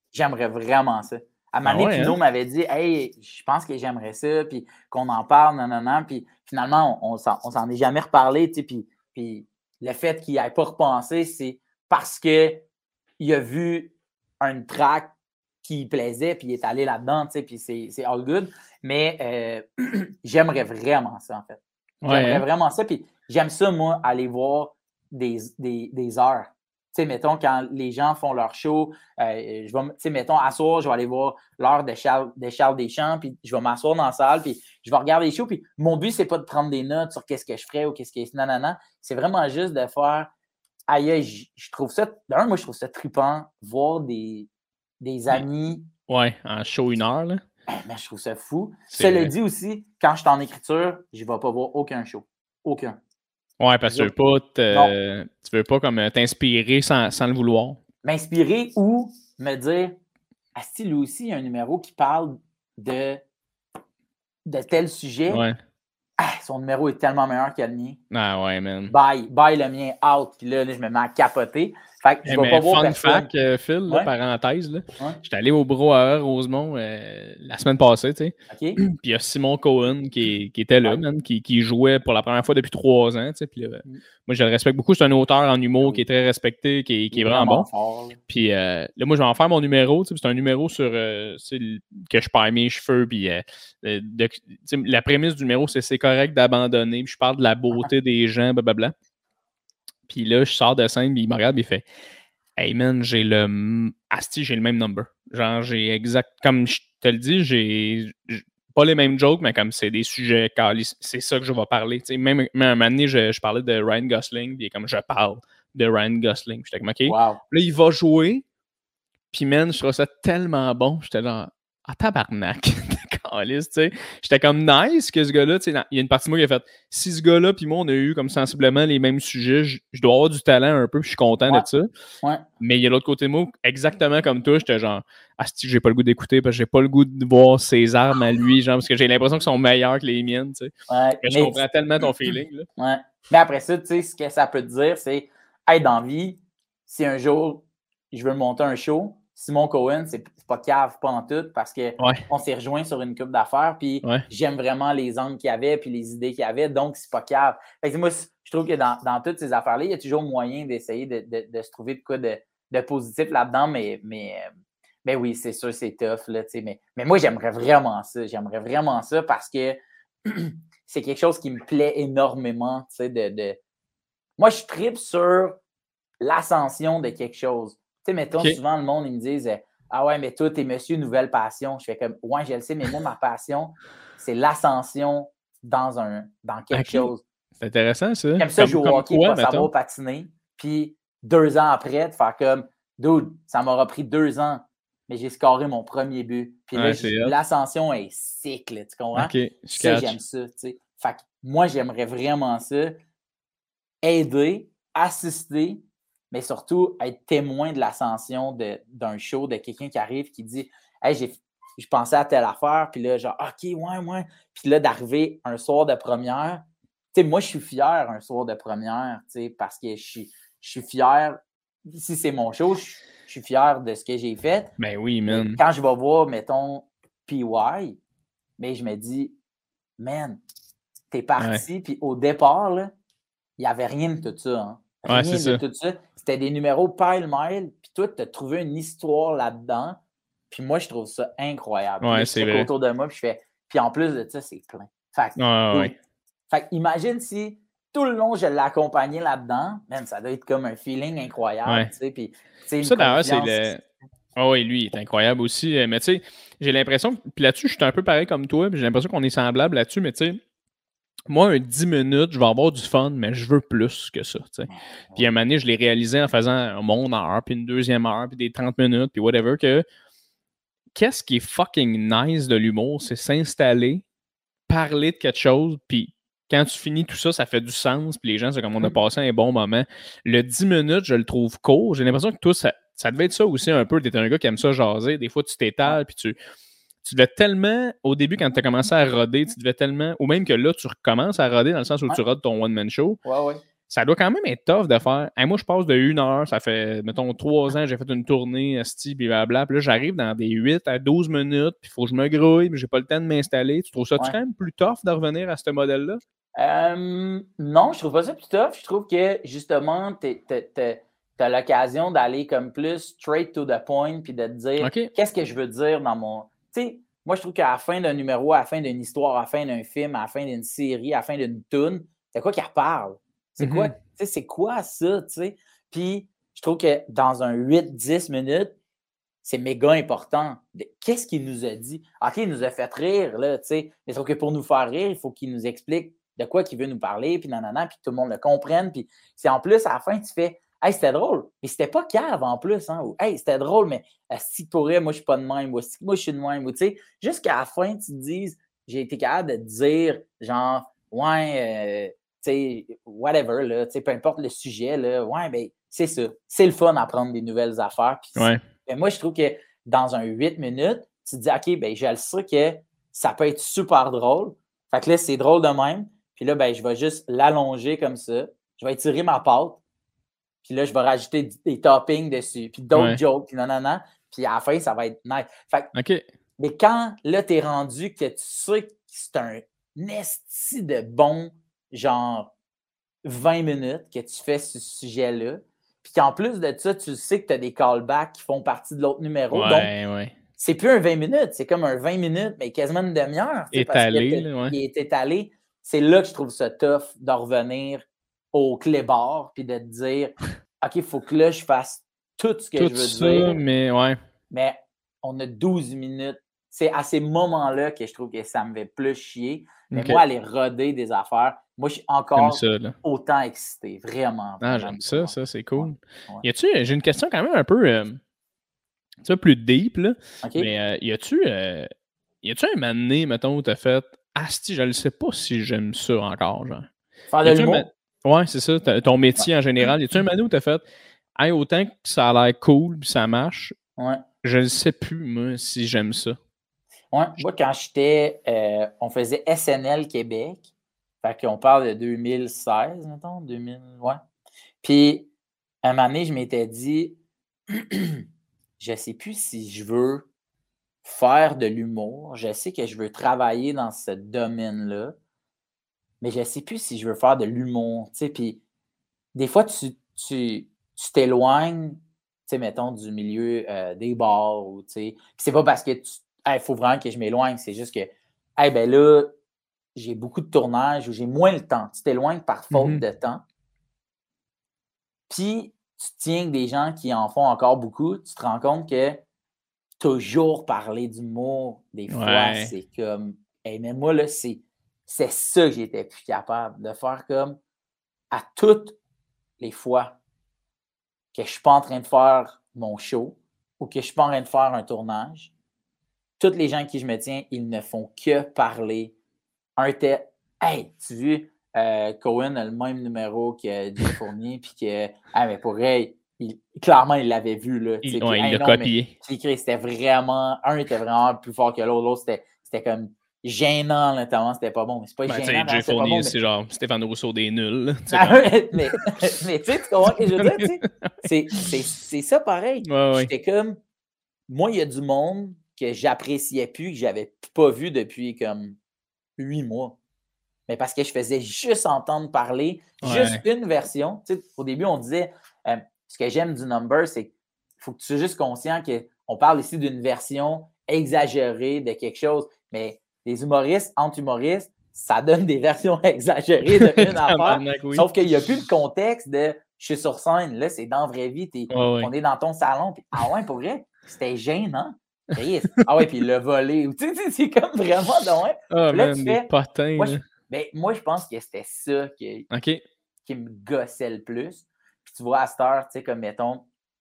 J'aimerais vraiment ça. À moment ah Pino hein? m'avait dit Hey, je pense que j'aimerais ça, puis qu'on en parle, non, non, non. Puis finalement, on, on s'en est jamais reparlé, tu sais, puis, puis le fait qu'il ait pas repensé, c'est parce qu'il a vu un track qui plaisait, puis il est allé là-dedans, tu sais, puis c'est all good. Mais euh, j'aimerais vraiment ça, en fait. J'aimerais hein? vraiment ça. Puis j'aime ça, moi, aller voir des, des, heures. Tu sais, mettons, quand les gens font leur show, euh, je vais, tu sais, mettons, à soir, je vais aller voir l'heure de Charles, de Charles Deschamps, puis je vais m'asseoir dans la salle, puis je vais regarder les shows, puis mon but, c'est pas de prendre des notes sur qu'est-ce que je ferais ou qu'est-ce que... Non, non, non. C'est vraiment juste de faire... Aïe, je, trouve ça... D'un, moi, je trouve ça trippant, voir des, des amis... Ouais, en show une heure, là. Eh, mais je trouve ça fou. Cela dit aussi, quand je suis en écriture, je ne vais pas voir aucun show. Aucun. Ouais, parce que tu veux pas, tu veux pas comme euh, t'inspirer sans, le vouloir. M'inspirer ou me dire, Asti, lui aussi, il y a un numéro qui parle de, de tel sujet. Ouais. Ah, son numéro est tellement meilleur que le mien. Ah ouais, man. Bye, bye le mien, out. Puis là, je me mets à capoter. Fait que je vais pas voir fun fact, euh, Phil, là, parenthèse, là, Ouais. j'étais allé au Brouhaha Rosemont euh, la semaine passée, tu sais. Puis il y a Simon Cohen qui, qui était là, Ouais. man, qui, qui jouait pour la première fois depuis trois ans. tu sais, Puis là, Mm. moi, je le respecte beaucoup. C'est un auteur en humour qui est très respecté, qui est, qui est vraiment bon. fort. là. Puis euh, là, moi, je vais en faire mon numéro. tu sais, puis C'est un numéro sur que je perds mes cheveux. Puis de- la prémisse du numéro, c'est c'est correct d'abandonner. Puis je parle de la beauté des gens, blablabla. Puis là, je sors de scène, puis il me regarde, puis il fait Hey man, j'ai le. Asti, j'ai le même number. Genre, j'ai exact. Comme je te le dis, j'ai. Pas les mêmes jokes, mais comme c'est des sujets c'est ça que je vais parler. Même, même un moment donné, je, je parlais de Ryan Gosling, puis comme je parle de Ryan Gosling. J'étais comme, OK. Wow. Là, il va jouer. Puis, man, je trouve ça tellement bon. J'étais là, ah, tabarnak. Calisse, tu sais. J'étais comme nice que ce gars-là, tu sais, il y a une partie de moi qui a fait, si ce gars-là, puis moi, on a eu comme sensiblement les mêmes sujets, je, je dois avoir du talent un peu, puis je suis content Ouais. de ça. Ouais. Mais il y a l'autre côté de moi, exactement comme toi, j'étais genre, ah, si j'ai pas le goût d'écouter, parce que j'ai pas le goût de voir ses armes à lui, genre, parce que j'ai l'impression qu'ils sont meilleurs que les miennes, tu sais. Ouais, je comprends tellement ton feeling, là. Ouais. Mais après ça, tu sais, ce que ça peut te dire, c'est hey, dans vie, si un jour je veux monter un show, Simon Cohen, c'est pas cave, pas en tout, parce qu'on Ouais. s'est rejoint sur une coupe d'affaires, puis Ouais. j'aime vraiment les angles qu'il y avait, puis les idées qu'il y avait, donc c'est pas cave. Fait que moi, je trouve que dans, dans toutes ces affaires-là, il y a toujours moyen d'essayer de, de- de se trouver de quoi de, de positif là-dedans, mais, mais, mais oui, c'est sûr, c'est tough, là, mais, mais moi, j'aimerais vraiment ça, j'aimerais vraiment ça parce que c'est quelque chose qui me plaît énormément, tu sais, de, de- Moi, je tripe sur l'ascension de quelque chose. Tu sais, mettons, Ok. souvent, le monde, ils me disent euh, Ah ouais, mais toi, t'es monsieur nouvelle passion. Je fais comme Ouais, je le sais, mais moi, ma passion, c'est l'ascension dans un dans quelque chose. C'est intéressant, ça. J'aime ça Comme- jouer au comme hockey, quoi, pas mettons? savoir patiner. Puis deux ans après, de faire comme Dude, ça m'aura pris deux ans, mais j'ai scoré mon premier but. Puis là, Ouais, l'ascension est sick, là, tu comprends? Ok, je Ça, j'aime ça. tu sais. Fait que moi, j'aimerais vraiment ça. Aider, assister, mais surtout être témoin de l'ascension d'un show, de quelqu'un qui arrive qui dit Hey, j'ai je pensais à telle affaire, puis là, genre, OK, ouais, ouais. Puis là, d'arriver un soir de première. Tu sais, moi, je suis fier un soir de première, tu sais, parce que je suis, je suis fier. Si c'est mon show, je, je suis fier de ce que j'ai fait. Ben oui, Mais man. Quand je vais voir, mettons, PY, mais je me dis, man, t'es parti, puis au départ, il n'y avait rien de tout ça. hein. Ouais, Rien c'est de ça. tout ça. C'était des numéros pile-mile, puis toi, tu as trouvé une histoire là-dedans. Puis moi, je trouve ça incroyable. Ouais, c'est vrai. autour de moi, puis je fais. Puis en plus de ça, c'est plein. Fait que, Ouais, ouais, ouais. fait que imagine si tout le long, je l'ai accompagné là-dedans. Man, ça doit être comme un feeling incroyable. Tu sais, Puis, Ça, d'ailleurs, c'est le. Ah oui, lui, il est incroyable aussi. Euh, Mais tu sais, j'ai l'impression. Puis là-dessus, je suis un peu pareil comme toi. Puis j'ai l'impression qu'on est semblable là-dessus. Mais tu sais, moi, un 10 minutes, je vais avoir du fun, mais je veux plus que ça. Puis un moment donné, je l'ai réalisé en faisant mon heure, puis une deuxième heure, puis des 30 minutes, puis whatever, que qu'est-ce qui est fucking nice de l'humour, c'est s'installer, parler de quelque chose, puis quand tu finis tout ça, ça fait du sens, puis les gens, c'est comme on a passé un bon moment. Le 10 minutes, je le trouve court. J'ai l'impression que toi, ça, ça devait être ça aussi un peu. Tu un gars qui aime ça jaser. Des fois, tu t'étales, puis tu, tu devais tellement, au début, quand tu as commencé à roder, tu devais tellement, ou même que là, tu recommences à roder dans le sens où tu rodes ton one-man show, Ouais, ouais. ça doit quand même être tough de faire. Hey, moi, je passe de une heure, ça fait, mettons, trois ans, j'ai fait une tournée, esti, puis blablabla. Puis là, j'arrive dans des 8 à 12 minutes, puis il faut que je me grouille, puis j'ai pas le temps de m'installer. Tu trouves ça quand même plus tough de revenir à ce modèle-là? Euh, non, je trouve pas ça plus tough. Je trouve que justement, tu as l'occasion d'aller comme plus straight to the point puis de te dire qu'est-ce que je veux dire dans mon. Sais, moi, je trouve qu'à la fin d'un numéro, à la fin d'une histoire, à la fin d'un film, à la fin d'une série, à la fin d'une tune, c'est quoi qu'elle parle? C'est quoi, Mhm. c'est quoi ça, tu sais? Puis, je trouve que dans un 8-10 minutes, c'est méga important. Qu'est-ce qu'il nous a dit? OK, il nous a fait rire, là, tu sais. Mais sauf que pour nous faire rire, il faut qu'il nous explique de quoi qu'il veut nous parler, puis nanana, puis que tout le monde le comprenne. Puis c'est en plus, à la fin, tu fais Hey, c'était drôle. Mais c'était pas cave en plus, hein? Ou Hey, c'était drôle, mais euh, si pour moi, je suis pas de même, ou si moi, je suis de même, ou tu sais, jusqu'à la fin, tu te dises, j'ai été capable de te dire, genre, ouais, euh, tu sais, whatever, là, tu sais, peu importe le sujet, là, ouais, ben, c'est ça. C'est le fun d'apprendre des nouvelles affaires. Ouais. mais moi, je trouve que dans un 8 minutes, tu te dis, OK, ben, je le sais que ça peut être super drôle. Fait que là, c'est drôle de même. Puis là, ben, je vais juste l'allonger comme ça. Je vais étirer ma pâte. Puis là, je vais rajouter des toppings dessus, puis d'autres Ouais. jokes, puis non, non, non. Puis à la fin, ça va être nice. Fait mais quand là, t'es rendu que tu sais que c'est un esti de bon, genre 20 minutes que tu fais ce sujet-là, puis qu'en plus de ça, tu sais que tu as des callbacks qui font partie de l'autre numéro. Donc, Ouais, ouais. c'est plus un 20 minutes, c'est comme un 20 minutes, mais quasiment une demi-heure. sais, parce que Étalé, t'es- là, ouais. Il est étalé. C'est là que je trouve ça tough de revenir au clébard puis de te dire OK, il faut que là, je fasse tout ce que Tout je veux ça, dire, mais ouais. mais on a 12 minutes. C'est à ces moments-là que je trouve que ça me fait plus chier. Mais moi, aller roder des affaires, moi, je suis encore ça, autant excité. Vraiment. Ah, j'aime ça, ça, c'est cool. Ouais. Y a-tu, j'ai une question quand même un peu, euh, tu plus deep, là. Mais euh, y a-tu, euh, y a-tu un moment donné, mettons, où t'as fait, Asti, je ne sais pas si j'aime ça encore, genre. Faire de l'humour. Ouais, c'est ça, ton métier en général. Y a-tu un donné où t'as fait, hey, autant que ça a l'air cool puis ça marche, Ouais. je ne sais plus, moi, si j'aime ça. Ouais, moi, quand j'étais. euh, on faisait SNL Québec. Fait qu'on parle de 2016, mettons. 2000, ouais. Puis, un moment donné, je m'étais dit, je sais plus si je veux faire de l'humour. Je sais que je veux travailler dans ce domaine-là. Mais je sais plus si je veux faire de l'humour. Tu sais, puis des fois, tu tu tu t'éloignes, tu sais, mettons, du milieu euh, des bars ou, tu sais. Puis c'est pas parce que tu. Il faut vraiment que je m'éloigne. C'est juste que, hey, ben là, j'ai beaucoup de tournage ou j'ai moins le temps. Tu t'éloignes par faute Mhm. de temps. Puis, tu tiens que des gens qui en font encore beaucoup, tu te rends compte que toujours parler d'humour, des fois, Ouais. c'est comme. Hey, mais moi, là, c'est c'est ça que j'étais plus capable de faire comme à toutes les fois que je suis pas en train de faire mon show ou que je suis pas en train de faire un tournage, tous les gens à qui je me tiens, ils ne font que parler. Un tel, hey, tu vu, euh, Cohen a le même numéro que Jay Fournier, puis que, ah, mais pour elle, il- clairement, il l'avait vu, là. Il, ouais, hey, l'a copié. c'était vraiment. Un était vraiment plus fort que l'autre. L'autre, c'était, c'était comme gênant, notamment. C'était pas bon. Mais c'est pas Ben, gênant. Jay Fournier, mais- c'est genre Stéphane Rousseau des nuls. là. Ah mais, mais tu sais, tu comprends ce que je veux dire? C'est, c'est, c'est ça pareil. Ouais, ouais. J'étais comme. Moi, il y a du monde que j'appréciais plus, que j'avais pas vu depuis comme huit mois. Mais parce que je faisais juste entendre parler, juste une version. Tu sais, au début, on disait euh, ce que j'aime du number, c'est qu'il faut que tu sois juste conscient qu'on parle ici d'une version exagérée de quelque chose. Mais les humoristes, entre humoristes, ça donne des versions exagérées de une affaire. Tabarnak, oui. Sauf qu'il n'y a plus le contexte de je suis sur scène, là, c'est dans la vraie vie, Ouais, ouais. on est dans ton salon. Puis, ah ouais, pour vrai, c'était gênant. Ah ouais, puis le voler. Tu sais, c'est comme vraiment de loin. Ah, là, man, tu des fais- potins. Moi, là. je, ben, moi, je pense que c'était ça qui me gossait le plus. Puis tu vois, à cette heure, tu sais, comme mettons,